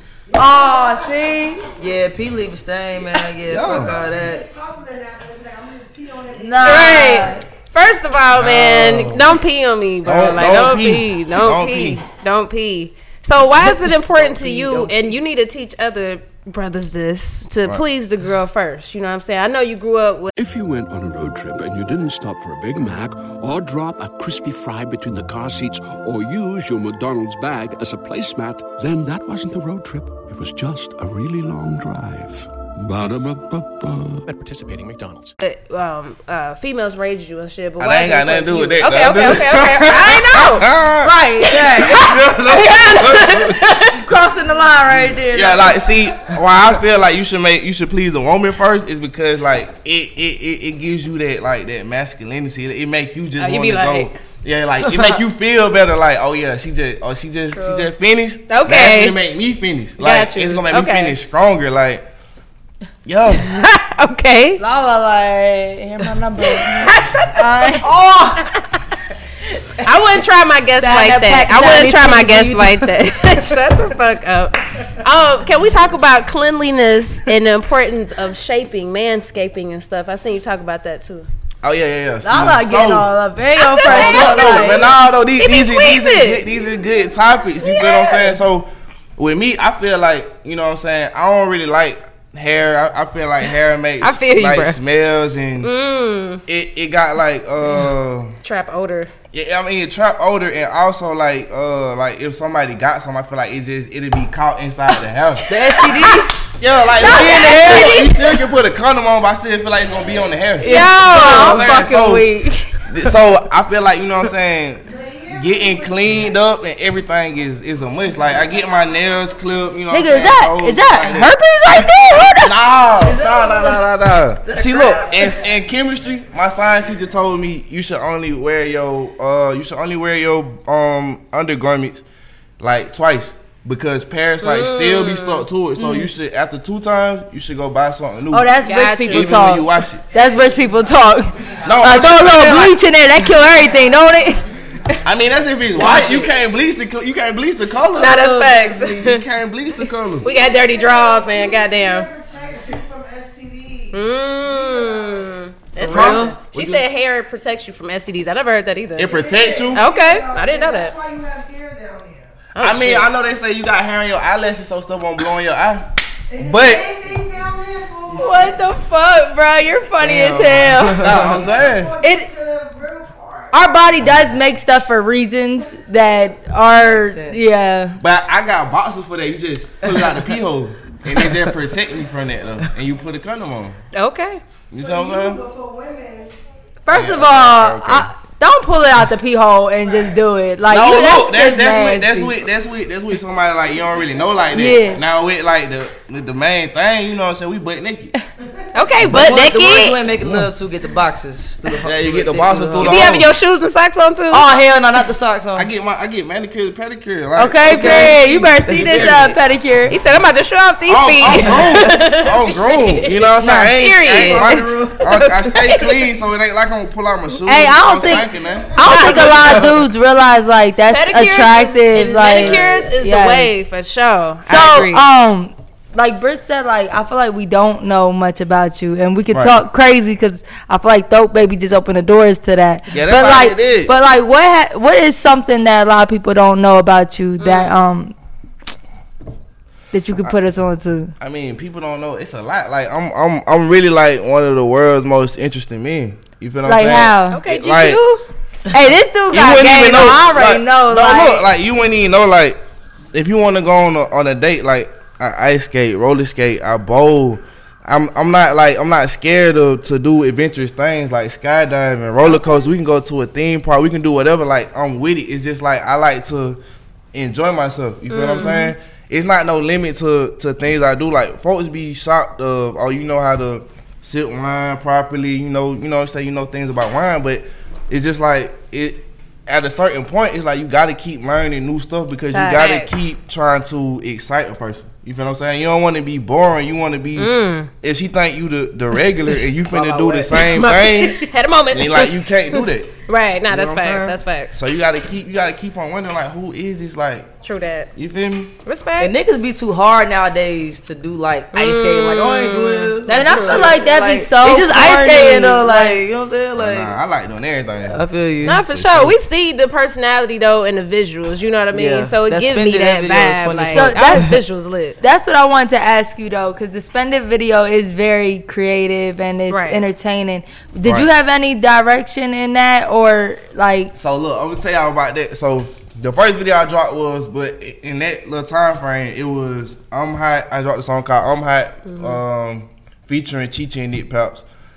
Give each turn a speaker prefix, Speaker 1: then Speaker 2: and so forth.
Speaker 1: Oh, see,
Speaker 2: Yeah, P leave a stain, man. Yeah,
Speaker 3: Yeah.
Speaker 2: fuck all that.
Speaker 1: nah.
Speaker 4: Right. First of all, man, don't pee on me, bro.
Speaker 3: Don't-
Speaker 4: like
Speaker 3: don't
Speaker 4: don't,
Speaker 3: pee.
Speaker 4: pee. Don't,
Speaker 3: Don't
Speaker 4: pee.
Speaker 3: pee.
Speaker 4: Don't pee. So why is it important to
Speaker 2: pee,
Speaker 4: you
Speaker 2: don't
Speaker 4: and you need to teach other brothers this to
Speaker 3: Right.
Speaker 4: please the girl first. You know what I'm saying? I know you grew up with
Speaker 5: If you went on a road trip and you didn't stop for a Big Mac or drop a crispy fry between the car seats or use your McDonald's bag as a placemat, then that wasn't a road trip. It was just a really long drive. Ba-da-ba-ba-ba. At participating McDonald's.
Speaker 4: um, uh, females raised you and shit, but
Speaker 3: I
Speaker 4: why
Speaker 3: ain't
Speaker 4: is
Speaker 3: got
Speaker 4: it
Speaker 3: nothing to do with
Speaker 4: important
Speaker 3: that,
Speaker 4: to you? Okay, okay, okay, okay. I know.
Speaker 3: though.
Speaker 1: Right, yeah. Crossing the line right there.
Speaker 3: Yeah, like see, why I feel like you should make you should please the woman first is because like it it, it, it gives you that like that masculinity. It, it make you just
Speaker 4: Oh, you
Speaker 3: want
Speaker 4: be
Speaker 3: to
Speaker 4: like-
Speaker 3: go. Yeah, like it make you feel better. Like oh yeah, she just oh she just she just finished. Now it's
Speaker 4: Okay.
Speaker 3: gonna make me finish. Like
Speaker 4: Got you.
Speaker 3: it's gonna make me
Speaker 4: Okay.
Speaker 3: finish stronger. Like yo,
Speaker 4: Okay.
Speaker 1: La la la. Hear my number. I,
Speaker 2: Oh,
Speaker 4: I wouldn't try my guess
Speaker 2: Sign
Speaker 4: like
Speaker 2: up,
Speaker 4: that.
Speaker 2: pack,
Speaker 4: I wouldn't
Speaker 2: sign
Speaker 4: try my
Speaker 2: these
Speaker 4: guess like
Speaker 2: things you
Speaker 4: that. Shut the fuck up. Um, Oh, can we talk about cleanliness and the importance of shaping, manscaping, and stuff? I seen you talk about that too.
Speaker 3: oh yeah yeah yeah.
Speaker 1: I'm not
Speaker 3: So-
Speaker 1: getting all up in your
Speaker 4: just
Speaker 1: first
Speaker 4: asking.
Speaker 1: look,
Speaker 3: no,
Speaker 1: like-
Speaker 3: but no, no, these
Speaker 4: Oh, It be
Speaker 3: these, are- these, are
Speaker 4: squeezing.
Speaker 3: good- these are good topics. You feel what I'm saying? So with me, I feel like you know what I'm saying. I don't really like hair. I, I feel like hair makes
Speaker 4: I feel you,
Speaker 3: like
Speaker 4: bruh.
Speaker 3: smells and
Speaker 4: Mm,
Speaker 3: it, it got like uh
Speaker 4: trap odor.
Speaker 3: yeah, I mean it trap odor and also like uh like if somebody got some, I feel like it just it'd be caught inside the house.
Speaker 2: the STD.
Speaker 3: yeah, like
Speaker 4: Not
Speaker 3: in the
Speaker 4: the
Speaker 3: hair,
Speaker 4: STD.
Speaker 3: you still can put a condom on, but I still feel like it's gonna be on the hair.
Speaker 4: Yo,
Speaker 1: Oh,
Speaker 3: I'm
Speaker 4: I'm
Speaker 3: saying? So-
Speaker 4: fucking weak.
Speaker 3: Th- so I feel like you know what I'm saying. Getting cleaned up and everything is is a must. Like I get my nails clipped, you know.
Speaker 1: Nigga, is that is that
Speaker 3: Oh.
Speaker 1: herpes right
Speaker 3: herpes?
Speaker 1: there?
Speaker 3: Oh, No, no, no, no, no. See, look, in, in chemistry, my science teacher told me you should only wear your uh you should only wear your um undergarments like twice because parasites still be stuck to it. So you should after two times you should go buy something new.
Speaker 1: Mm. Oh, that's
Speaker 4: Gotcha.
Speaker 1: rich people
Speaker 3: even when you
Speaker 1: talk.
Speaker 3: wash it.
Speaker 1: That's rich people talk.
Speaker 3: No,
Speaker 1: I
Speaker 3: I'm just
Speaker 1: throw a
Speaker 3: saying,
Speaker 1: little
Speaker 3: like,
Speaker 1: bleach in there, that kill everything, don't it?
Speaker 3: I mean, that's if it's white. You can't bleach the col- you can't bleach the color.
Speaker 4: Nah, that's
Speaker 3: You
Speaker 4: facts.
Speaker 3: can't bleach the color.
Speaker 4: Oh, we got dirty draws, man. Goddamn. Mm. That's
Speaker 3: For real?
Speaker 4: awesome. She
Speaker 3: Would you-
Speaker 4: said hair protects you from STDs. I never heard that either.
Speaker 3: It protects you.
Speaker 4: okay, I didn't know that.
Speaker 6: why you have hair down here.
Speaker 4: Oh,
Speaker 3: I mean,
Speaker 4: shit.
Speaker 3: I know they say you got hair on your eyelashes, so stuff won't blow in your eye. But
Speaker 6: Anything down there, fool.
Speaker 1: What the fuck, bro? You're funny as
Speaker 3: no,
Speaker 1: hell.
Speaker 3: I'm saying
Speaker 1: It
Speaker 6: The real part.
Speaker 1: our body does make stuff for reasons that are
Speaker 2: sense.
Speaker 1: yeah.
Speaker 3: But I got boxes for that. You just pull it out the pee hole, and they just protect me from that, though. And you put a condom on.
Speaker 4: Okay.
Speaker 3: You know what I'm saying?
Speaker 6: But for women,
Speaker 1: First of
Speaker 3: Yeah,
Speaker 1: all,
Speaker 3: okay, okay.
Speaker 1: I, Don't pull it out the pee hole and just do it. Like
Speaker 3: no,
Speaker 1: you,
Speaker 3: look, that's
Speaker 1: that's, that's,
Speaker 3: that's with that's
Speaker 1: nasty.
Speaker 3: with that's with that's with somebody like you don't really know like that.
Speaker 1: Yeah.
Speaker 3: Now with like the with the main thing, you know what I'm saying? We butt naked.
Speaker 4: Okay,
Speaker 2: But
Speaker 4: but
Speaker 2: what-
Speaker 4: that
Speaker 2: the ones
Speaker 4: kid.
Speaker 2: you ain't making love to get the boxes. Through the, yeah,
Speaker 3: you get the boxes through
Speaker 4: You be having your shoes and socks on too.
Speaker 2: Oh hell no, not the socks on.
Speaker 3: I get my I get manicure pedicure. Like,
Speaker 1: Okay, Fred, you better see this uh, pedicure. He
Speaker 4: said I'm about to show off these
Speaker 3: I'm,
Speaker 1: feet.
Speaker 3: I'm grown. I'm grown. You know what I'm
Speaker 1: Nah,
Speaker 3: saying? I ain't, I, ain't
Speaker 1: period.
Speaker 3: under the roof. I, I stay clean, so it ain't like I'm gonna pull out my shoes.
Speaker 1: Hey, I don't
Speaker 3: I'm
Speaker 1: think-
Speaker 3: stinking, man.
Speaker 1: I don't think a lot of dudes realize like that's
Speaker 4: Pedicures is-
Speaker 1: attractive.
Speaker 4: and
Speaker 1: like
Speaker 4: pedicures is the way, for sure.
Speaker 1: So
Speaker 4: I agree.
Speaker 1: um, like Britt said, like I feel like we don't know much about you, and we could
Speaker 4: Right.
Speaker 1: talk crazy because I feel like Dope Baby just opened the doors to that.
Speaker 4: Yeah, that's
Speaker 1: but
Speaker 4: how
Speaker 1: like,
Speaker 4: it is.
Speaker 1: but like, what ha- what is something that a lot of people don't know about you
Speaker 4: Mm.
Speaker 1: that um that you could put us on to?
Speaker 3: I mean, people don't know it's a lot. Like I'm, I'm, I'm really like one of the world's most interesting men. You feel what
Speaker 1: Like
Speaker 3: I'm saying?
Speaker 1: how? Okay,
Speaker 3: It- like,
Speaker 1: GQ. Hey, this dude got game. though. I already
Speaker 3: like,
Speaker 1: know.
Speaker 3: No,
Speaker 1: like,
Speaker 3: look, like you wouldn't even know. Like if you want to go on a, on a date, like I ice skate, roller skate, I bowl. I'm I'm not like I'm not scared of to do adventurous things like skydiving, roller coaster. We can go to a theme park. We can do whatever. Like I'm with it. It's just like I like to enjoy myself. You feel what I'm
Speaker 7: Mhm.
Speaker 3: saying? It's not no limit to to things I do. Like folks be shocked of oh you know how to sip wine properly. You know you know say you know things about wine, but it's just like it at a certain point. It's like you got to keep learning new stuff because you got
Speaker 7: Facts.
Speaker 3: to keep trying to excite a person. You feel what I'm saying? You don't want to be boring. You want to be
Speaker 4: Mm.
Speaker 3: if she think you the, the regular and you finna
Speaker 4: While I
Speaker 3: do the
Speaker 4: wait.
Speaker 3: same
Speaker 4: My-
Speaker 3: thing.
Speaker 4: Had a moment.
Speaker 3: then, like you can't do that.
Speaker 4: Right, nah,
Speaker 3: You know
Speaker 4: that's
Speaker 3: what I'm
Speaker 4: facts,
Speaker 3: saying?
Speaker 4: that's facts.
Speaker 3: So you gotta keep you gotta keep on wondering like who is this like
Speaker 4: True that.
Speaker 3: you feel me?
Speaker 4: Respect.
Speaker 2: And niggas be too hard nowadays to do like ice skating. Like, oh, I ain't doing this.
Speaker 1: That's And I true. feel like that be so
Speaker 2: They just ice
Speaker 1: corny.
Speaker 2: skating though. Like,
Speaker 1: Like-
Speaker 2: you know what I'm saying? Like,
Speaker 3: Nah, I like doing everything.
Speaker 2: I feel you.
Speaker 4: Not for sure. We see the personality though in the visuals. You know what I mean.
Speaker 2: Yeah,
Speaker 4: so it
Speaker 2: that
Speaker 4: gives me
Speaker 2: spending
Speaker 4: that
Speaker 2: that video is
Speaker 4: vibe.
Speaker 2: funny as
Speaker 4: Like
Speaker 2: fuck.
Speaker 4: so
Speaker 2: So
Speaker 4: that's
Speaker 1: that's-
Speaker 4: visuals lit.
Speaker 1: That's what I wanted to ask you though, because the spended video is very creative and it's
Speaker 4: Right.
Speaker 1: entertaining. Did you
Speaker 3: Right.
Speaker 1: have any direction in that, or like?
Speaker 3: So look, I'm gonna tell y'all about that. So the first video I dropped was, but i- in that little time frame, it was I'm hot. I dropped a song called I'm hot,
Speaker 7: Mhm.
Speaker 3: um, featuring Chichi and Nick Paps.